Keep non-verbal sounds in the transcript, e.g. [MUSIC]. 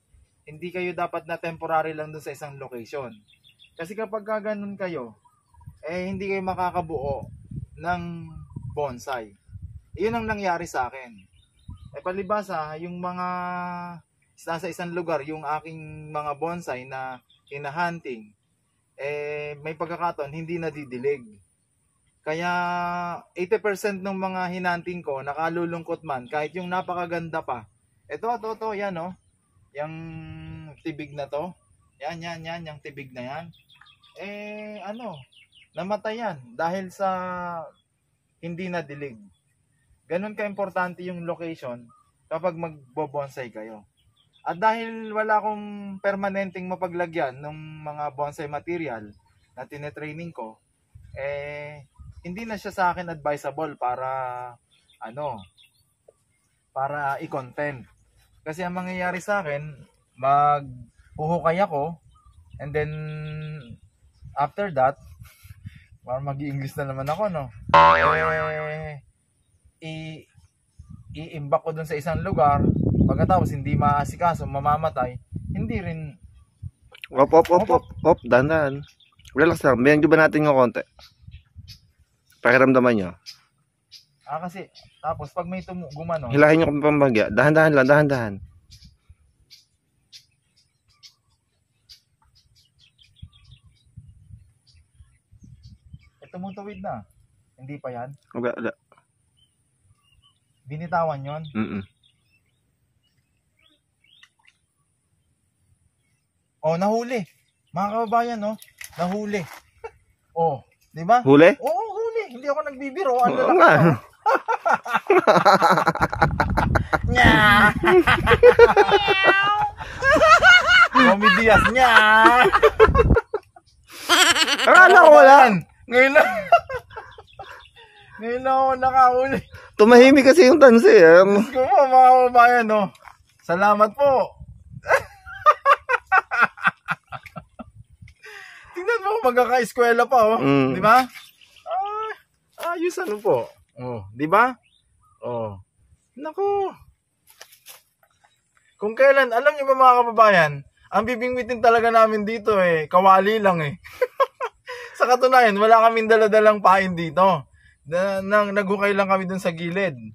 Hindi kayo dapat na temporary lang doon sa isang location. Kasi kapag ka ganun kayo, eh hindi kayo makakabuo ng bonsai. Iyon ang nangyari sa akin. Eh palibasa, yung mga nasa isang lugar, yung aking mga bonsai na hinahunting, eh may pagkakataon hindi nadidilig. Kaya 80% ng mga hinanting ko nakalulungkot man kahit yung napakaganda pa. Ito, ito, ito, yan oh. Yung tibig na to. Yan, yan, yan, yung tibig na yan. Eh, ano, namatay yan dahil sa hindi nadilig. Ganon ka-importante yung location kapag magbo-bonsai kayo. At dahil wala akong permanenteng mapaglagyan ng mga bonsai material na tinetraining ko, eh, hindi na siya sa akin advisable para, ano, para i-content. Kasi ang mangyayari sa akin, maghuhukay ako, and then, after that, [LAUGHS] para mag-i-English na naman ako, no? Eh, i iimbak ko dun sa isang lugar, pagkatapos hindi maasikaso, mamamatay, hindi rin, Op, op, op, op, op, dahan Relax lang. Bigyan ba natin yung konti? Pakiramdaman nyo. ah kasi, tapos pag may tumu- gumano, Hilahin nyo kung pambagya. Dahan-dahan lang, dahan-dahan. eh, na. Hindi pa yan. Wala, wala. Binitawan yon Mm-mm. Oh, nahuli. Mga kababayan, no? Nahuli. [LAUGHS] oh, di ba? Huli? Oo, huli. Hindi ako nagbibiro. Ano Oo lang nga. ako. [LAUGHS] Nya! Tommy Diaz, nya! Akala ko wala. Ngayon lang. Ngayon lang ako nakahuli. Tumahimik kasi yung tansi. Eh. Diyos ko po, mga kababayan, no? Salamat po. [LAUGHS] Tingnan mo, magkaka-eskwela pa, oh. Mm. Di ba? Ayos ano po. Oh, di ba? Oh. Naku. Kung kailan, alam niyo ba mga kababayan, ang bibingwitin talaga namin dito eh, kawali lang eh. [LAUGHS] sa katunayan, wala kaming daladalang pain dito. Na, nang naghukay lang kami dun sa gilid.